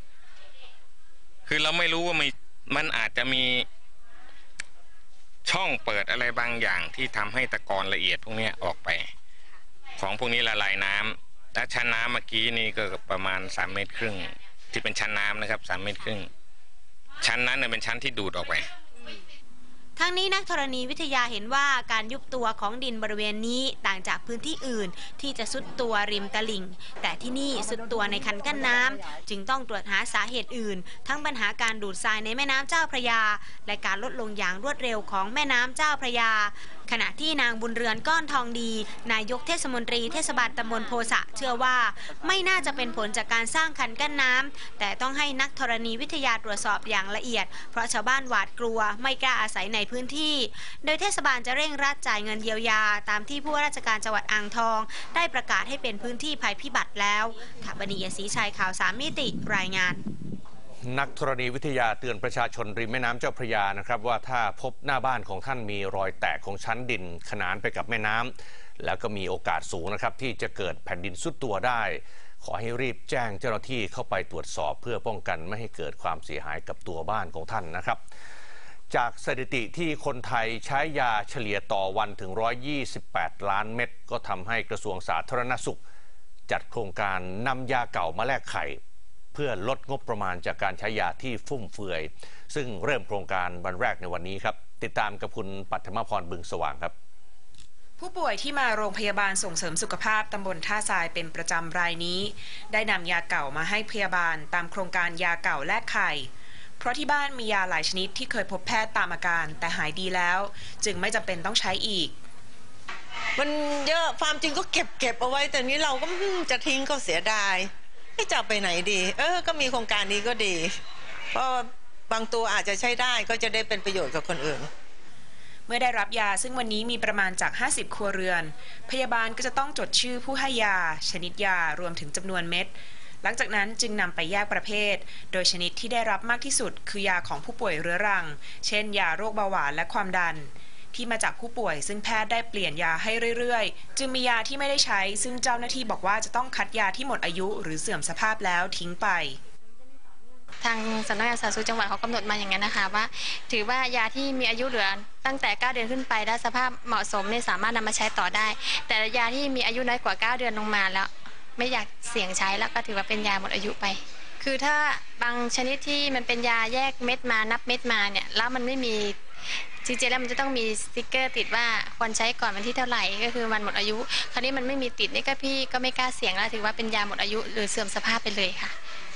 คือเราไม่รู้ว่ามันมันอาจจะมีช่องเปิดอะไรบางอย่างที่ทำให้ตะกอนละเอียดพวกนี้ออกไป ของพวกนี้ละลายน้ำและชั้นน้ำเมื่อกี้นี่ก็ประมาณสามเมตรครึ่งที่เป็นชั้นน้ำนะครับสามเมตรครึ่งชั้นนั้นเนี่ยเป็นชั้นที่ดูดออกไป ทั้งนี้นักธรณีวิทยาเห็นว่าการยุบตัวของดินบริเวณนี้ต่างจากพื้นที่อื่น ที่จะสุดตัวริมตลิ่ง แต่ที่นี่สุดตัวในคันกั้นน้ำจึงต้องตรวจหาสาเหตุอื่น ทั้งปัญหาการดูดทรายในแม่น้ำเจ้าพระยา และการลดลงอย่างรวดเร็วของแม่น้ำเจ้าพระยาขณะที่นางบุญเรือนก้อนทองดี นายกเทศมนตรีเทศบาลตำบลโพสะเชื่อว่าไม่น่าจะเป็นผลจากการสร้างคันกั้นน้ำแต่ต้องให้นักธรณีวิทยาตรวจสอบอย่างละเอียด เพราะชาวบ้านหวาดกลัวไม่กล้าอาศัยในพื้นที่ โดยเทศบาลจะเร่งรัดจ่ายเงินเยียวยา ตามที่ผู้ว่าราชการจังหวัดอ่างทอง ได้ประกาศให้เป็นพื้นที่ภัยพิบัติแล้วถาปนียศรีชัยข่าวสามมิติรายงาน นักธรณีวิทยาเตือนประชาชนริมแม่น้ำเจ้าพระยานะครับ ว่าถ้าพบหน้าบ้านของท่านมีรอยแตกของชั้นดินขนานไปกับแม่น้ำแล้วก็มีโอกาสสูงนะครับที่จะเกิดแผ่นดินสุดตัวได้ ขอให้รีบแจ้งเจ้าหน้าที่เข้าไปตรวจสอบเพื่อป้องกันไม่ให้เกิดความเสียหายกับตัวบ้านของท่านนะครับ จากสถิติที่คนไทยใช้ยาเฉลี่ยต่อวันถึง 128 ล้านเม็ดก็ทำให้กระทรวงสาธารณสุข จัดโครงการนำยาเก่ามาแลกไข่ เพื่อลดงบประมาณจากการใช้ยาที่ฟุ่มเฟือย ซึ่งเริ่มโครงการวันแรกในวันนี้ครับ ติดตามกับคุณปัทมพรบึงสว่างครับผู้ป่วยที่มาโรงพยาบาลส่งเสริมสุขภาพตำบลท่าทรายเป็นประจำรายนี้ ได้นำยาเก่ามาให้พยาบาลตามโครงการยาเก่าแลกไข่ เพราะที่บ้านมียาหลายชนิดที่เคยพบแพทย์ตามอาการ แต่หายดีแล้ว จึงไม่จำเป็นต้องใช้อีก มันเยอะความจริงก็เก็บเก็บเอาไว้แต่นี้เราก็อืมจะทิ้งก็เสียดาย ไม่จะไปไหนดี เออ ก็มีโครงการนี้ก็ดี เพราะบางตัวอาจจะใช้ได้ก็จะได้เป็นประโยชน์กับคนอื่น เมื่อได้รับยาซึ่งวันนี้มีประมาณจาก 50 ครัวเรือน พยาบาลก็จะต้องจดชื่อผู้ให้ยา ชนิดยารวมถึงจำนวนเม็ดหลังจากนั้นจึงนำไปแยกประเภท โดยชนิดที่ได้รับมากที่สุด คือยาของผู้ป่วยเรื้อรัง เช่น ยาโรคเบาหวานและความดัน ที่มาจากผู้ป่วย ซึ่งแพทย์ได้เปลี่ยนยาให้เรื่อยๆ จึงมียาที่ไม่ได้ใช้ ซึ่งเจ้าหน้าที่บอกว่าจะต้องคัดยาที่หมดอายุ หรือเสื่อมสภาพแล้วทิ้งไป ทางสำนักงานสาธารณสุขจังหวัดเขากำหนดมาอย่างนั้นนะคะว่า ถือว่ายาที่มีอายุเหลือตั้งแต่ 9 เดือนขึ้นไปและสภาพเหมาะสมเนี่ยสามารถนำมาใช้ต่อได้ แต่ยาที่มีอายุน้อยกว่า 9 เดือนลงมาแล้ว ไม่อยากเสี่ยงใช้แล้วก็ถือว่าเป็นยาหมดอายุไป คือถ้าบางชนิดที่มันเป็นยาแยกเม็ดมานับเม็ดมาเนี่ยแล้วมันไม่มี จริงๆแล้วมันจะต้องมีสติกเกอร์ติดว่าควรใช้ก่อนวันที่เท่าไหร่ก็คือมันหมดอายุ คราวนี้มันไม่มีติดนี่ก็พี่ก็ไม่กล้าเสี่ยงแล้วถือว่าเป็นยาหมดอายุหรือเสื่อมสภาพไปเลยค่ะ